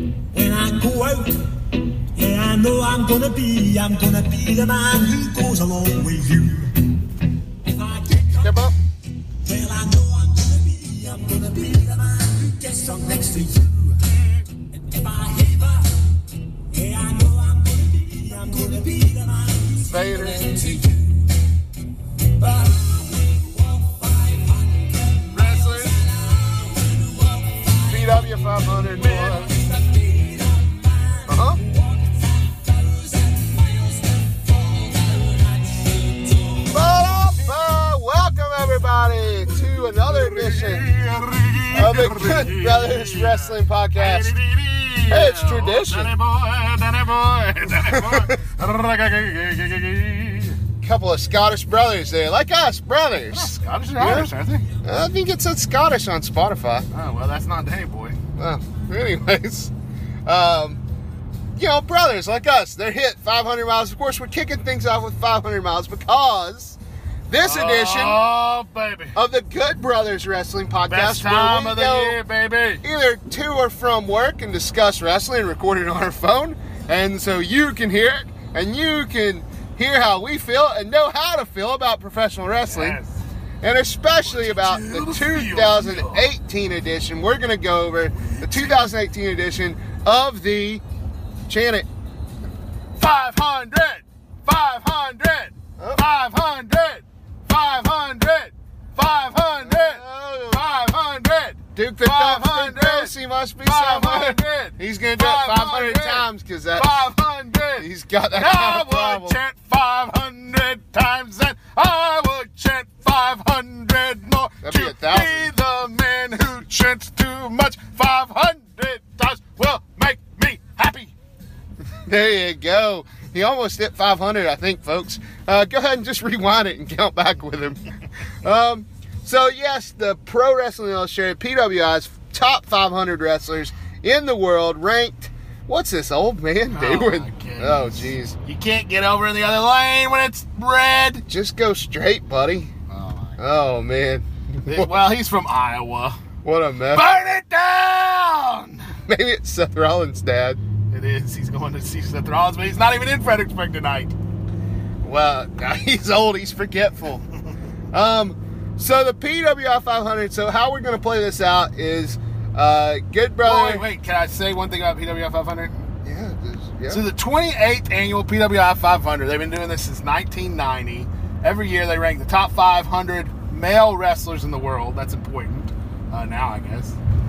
gonna be, I'm gonna be the man who goes along with you. If I get Step up. well, I know I'm gonna be, I'm gonna be the man who gets up next to you. And if I ever, yeah, I know I'm gonna be, I'm gonna be the man who's Vader. to you. But Wrestling. PW 500. Uh huh. Welcome, everybody, to another edition of the Good Brothers Wrestling Podcast. Hey, it's tradition. Danny boy, Danny boy, Danny boy. couple of Scottish brothers there, like us, brothers. Scottish and Irish, aren't they? I think it said Scottish on Spotify. Oh, well, that's not Danny boy. Well, anyways, um, you know, brothers like us, they're hit 500 miles. Of course, we're kicking things off with 500 miles because this edition Oh, baby. of the Good Brothers Wrestling Podcast, Best time where of we the go year, baby. either to or from work and discuss wrestling, recorded on our phone, and so you can hear it and you can hear how we feel and know how to feel about professional wrestling Yes. and especially about the Two 2018 edition. We're going to go over the 2018 edition of the chant it 500, 500, Oh. 500, 500, 500, Oh. 500. Duke the Duck 500. Ducey must be somewhere. 500. He's going to do it 500 500. times because that 500. he's got that kind I of problem. would chant 500 times and I would chant 500 more. That'd be to a thousand. Be the man who chants too much 500 times will make me happy. There you go. He almost hit 500, I think, folks. Uh, go ahead and just rewind it and count back with him. um, so, yes, the Pro Wrestling Illustrated PWI's top 500 wrestlers in the world ranked. What's this old man Oh, doing? my goodness. Oh, jeez. You can't get over in the other lane when it's red. Just go straight, buddy. Oh Oh, man. my. Well, he's from Iowa. What a mess. Burn it down! Maybe it's Seth Rollins' dad. It is. He's going to see Seth Rollins, but he's not even in Fredericksburg tonight. Well, he's old. He's forgetful. um, so the PWI 500. So how we're gonna play this out is uh, good Oh, brother. wait, wait. Can I say one thing about PWI 500? Yeah, this- yeah. So the 28th annual PWI 500. They've been doing this since 1990. Every year they rank the top 500 male wrestlers in the world. That's important uh, now, I guess.